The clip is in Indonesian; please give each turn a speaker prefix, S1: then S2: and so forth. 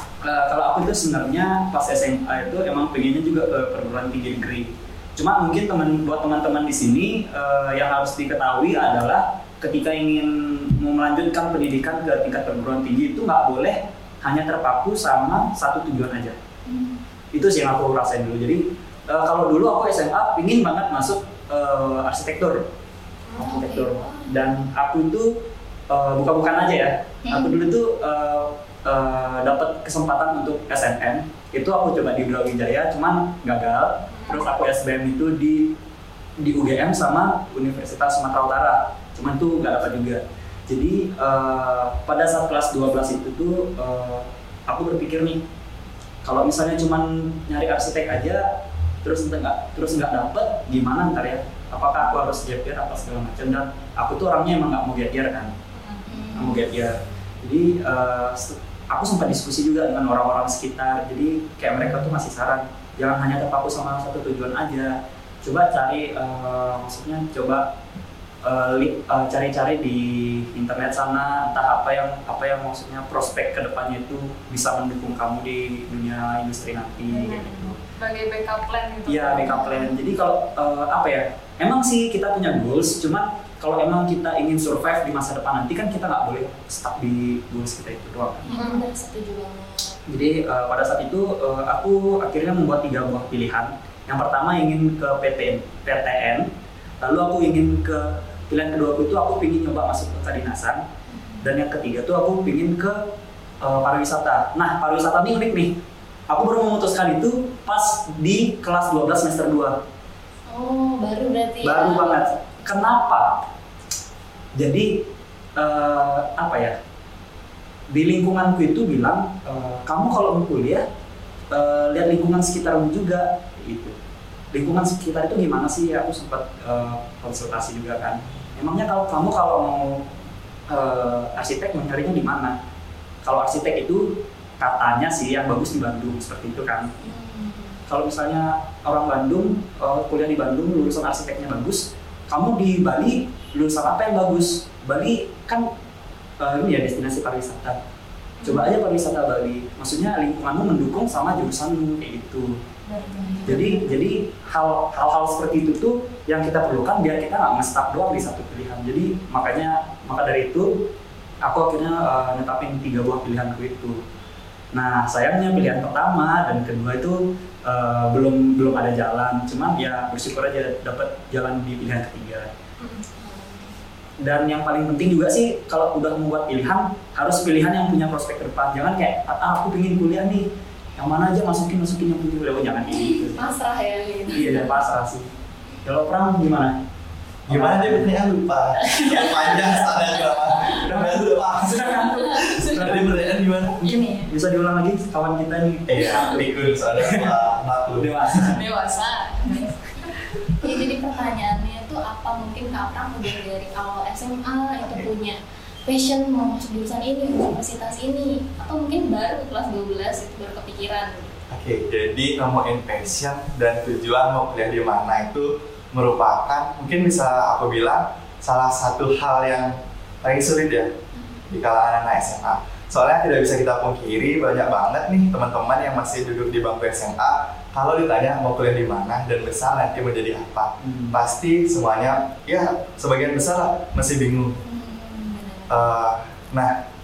S1: eh, kalau aku tuh sebenarnya pas SMA itu emang pengennya juga ke perguruan tinggi negeri. Cuma mungkin teman buat teman-teman di sini eh, yang harus diketahui adalah ketika ingin mau melanjutkan pendidikan ke tingkat perguruan tinggi itu nggak boleh hanya terpaku sama satu tujuan aja.
S2: Hmm.
S1: Itu sih yang aku rasain dulu. Jadi eh, kalau dulu aku SMA pingin banget masuk eh, arsitektur. Arsitektur. dan aku itu uh, bukan-bukan aja ya. Aku dulu tuh uh, uh, dapat kesempatan untuk SNM itu aku coba di Brawijaya cuman gagal. Terus aku SBM itu di di UGM sama Universitas Sumatera Utara. Cuman tuh nggak dapat juga. Jadi uh, pada saat kelas 12 itu tuh uh, aku berpikir nih kalau misalnya cuman nyari arsitek aja terus nggak terus nggak dapet gimana ntar ya? Apakah aku harus gap year apa segala macam? Dan aku tuh orangnya emang nggak mau gap year kan nggak mau gap year jadi se- aku sempat diskusi juga dengan orang-orang sekitar. Jadi kayak mereka tuh masih saran jangan hanya terpaku sama satu tujuan aja coba cari eh, maksudnya coba eh, eh, cari-cari di internet sana entah apa yang apa yang maksudnya prospek ke depannya itu bisa mendukung kamu di dunia industri nanti kayak gitu
S3: Sebagai backup plan gitu.
S1: Iya, backup plan. Jadi kalau eh, apa ya? Emang sih kita punya goals, cuma kalau emang kita ingin survive di masa depan nanti kan kita nggak boleh stuck di goals kita itu doang. kan.
S2: Hmm, benar setuju banget.
S1: Jadi eh, pada saat itu eh, aku akhirnya membuat tiga buah pilihan. Yang pertama ingin ke PTN, PTN. Lalu aku ingin ke pilihan kedua aku itu aku ingin nyoba masuk ke kedinasan. Dan yang ketiga tuh aku ingin ke eh, pariwisata. Nah pariwisata ini unik nih. Aku baru memutuskan itu pas di kelas 12 semester 2
S2: Oh, baru berarti
S1: baru
S2: ya.
S1: banget. Kenapa? Jadi eh, apa ya? Di lingkunganku itu bilang eh, kamu kalau mau kuliah eh, lihat lingkungan sekitarmu juga. Lingkungan sekitar itu gimana sih? Aku sempat eh, konsultasi juga kan. Emangnya kalau kamu kalau mau eh, arsitek mau nyarinya di mana? Kalau arsitek itu katanya sih yang bagus di Bandung seperti itu kan
S2: Hmm.
S1: kalau misalnya orang Bandung eh, kuliah di Bandung lulusan arsiteknya bagus kamu di Bali lulusan apa yang bagus Bali kan eh, ini ya destinasi pariwisata coba aja pariwisata Bali maksudnya lingkunganmu mendukung sama jurusanmu kayak gitu jadi jadi hal hal-hal seperti itu tuh yang kita perlukan biar kita nggak ngestak doang di satu pilihan. Jadi makanya maka dari itu aku akhirnya eh, netapin tiga buah pilihanku itu. Nah sayangnya pilihan pertama dan kedua itu eh, belum belum ada jalan. Cuman ya bersyukur aja dapat jalan di pilihan ketiga. Dan yang paling penting juga sih kalau udah membuat pilihan harus pilihan yang punya prospek depan. Jangan kayak ah aku pengen kuliah nih yang mana aja masukin masukin yang penting Oh, jangan kayak gitu
S2: Pasrah ya gitu.
S1: iya dan pasrah sih kalau perang gimana
S4: Gimana dia pertanyaan lupa? Yang panjang standar berapa? Udah lupa.
S1: sudah ngantuk
S4: Tadi pertanyaan gimana?
S3: Gini,
S1: bisa diulang lagi kawan kita nih
S4: Iya, pikun soalnya maklum.
S1: dewasa
S3: dewasa.
S2: Ya, jadi pertanyaannya tuh apa mungkin Kak Pram udah dari awal SMA itu punya passion mau masuk jurusan ini, universitas ini baru kelas 12 itu baru kepikiran
S4: Oke, jadi nemuin passion dan tujuan mau kuliah di mana itu merupakan mungkin bisa aku bilang salah satu hal yang paling sulit ya di kalangan anak SMA. Soalnya tidak bisa kita pungkiri banyak banget nih teman-teman yang masih duduk di bangku SMA kalau ditanya mau kuliah di mana dan besar nanti menjadi apa,
S1: Hmm.
S4: pasti semuanya ya sebagian besar lah masih bingung. Eh, nah,